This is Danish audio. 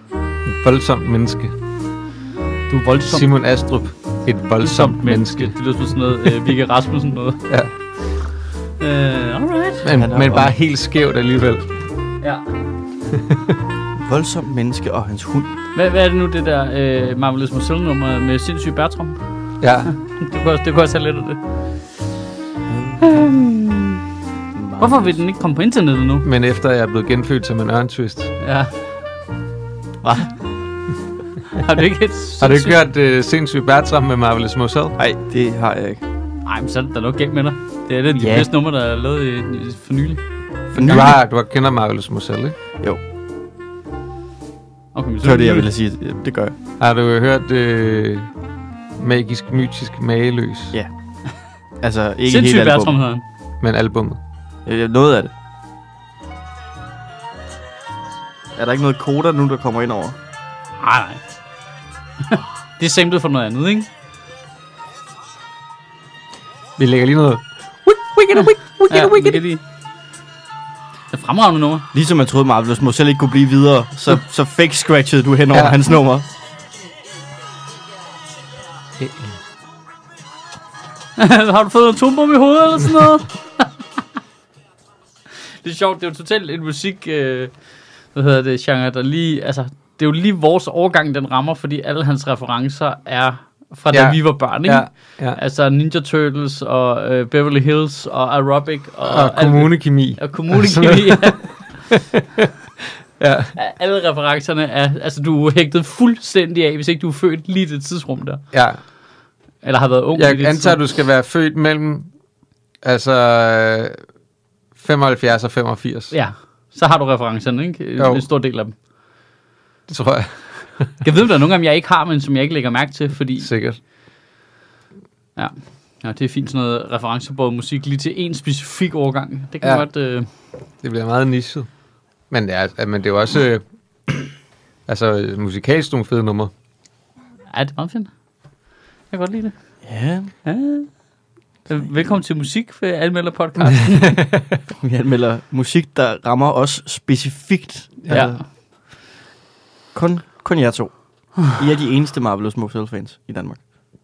Voldsomt menneske. Du er voldsom. Simon Astrup. Et voldsomt menneske. Det lyder som sådan noget øh, Vigge Rasmussen noget. Ja. Øh, alright. Men, Han er men om- bare helt skævt alligevel. Ja. Voldsomt menneske og hans hund. Hvad, hvad er det nu, det der øh, Marvelous Marcel nummer med sindssyg Bertram? Ja. Det kunne også, det kunne også have lidt af det. Hvorfor vil den ikke komme på internettet nu? Men efter jeg er blevet genfødt som en ørntwist. Ja. Hva? Har du ikke et Har du ikke hørt uh, sindssygt Bertram med Marvelous Mosel? Nej, det har jeg ikke. Nej, men så er det da nok galt med dig. Det er det yeah. Ja. bedste nummer, der er lavet i, i, for nylig. For Du, nylig. har, du har kender Marvelous Mosel, ikke? Jo, Okay, men det var det, jeg nylig. ville sige. Det gør jeg. Har du hørt uh, Magisk Mytisk Mageløs? Ja. Altså, ikke Sindssyg helt Bertram album. hedder han. Men albummet. Øh, Noget af det. Er der ikke noget koder nu, der kommer ind over? Nej, nej. det er samlet for noget andet, ikke? Vi lægger lige noget. Ja, det kan lige. Det er fremragende nummer. Ligesom jeg troede, Marvelous Mosel ikke kunne blive videre, så, så fake scratchede du hen over Ja. ja. hans nummer. har du fået en atombom i hovedet eller sådan noget? det er sjovt, det er jo totalt en musik, øh, hvad hedder det, genre, der lige, altså, det er jo lige vores årgang, den rammer, fordi alle hans referencer er fra ja. Ja. da vi var børn, ikke? Ja, Ja. ja. Altså Ninja Turtles og øh, Beverly Hills og Aerobic og, Altså, Og alt- kommunekemi. og kommunekemi. ja. Ja. Alle referencerne er, altså du er hægtet fuldstændig af, hvis ikke du er født lige i det tidsrum der. ja. Eller har været ung i det Jeg antager, tidsrum. du skal være født mellem altså, øh, 75 og 85. Ja, så har du referencerne, ikke? Jo. Jo. En stor del af dem. Det tror jeg Jeg ved, om der er nogle af dem, jeg ikke har, men som jeg ikke lægger mærke til, fordi sikkert. ja, ja, det er fint sådan noget referencebåret musik lige til en specifik årgang. Det kan ja. Ja. godt... Øh, Det bliver meget nichet. Men, ja, altså, men det er jo også... Øh, altså, øh, musikalsk nogle fede numre. ja, det er meget fint. Jeg kan godt lide det. Ja, Ja. Øh, Velkommen til Musik for Anmelder Podcast. vi anmelder musik, der rammer os specifikt. ja. Altså, Kun, kun jer to. I er de eneste Marvelous Mosel fans i Danmark.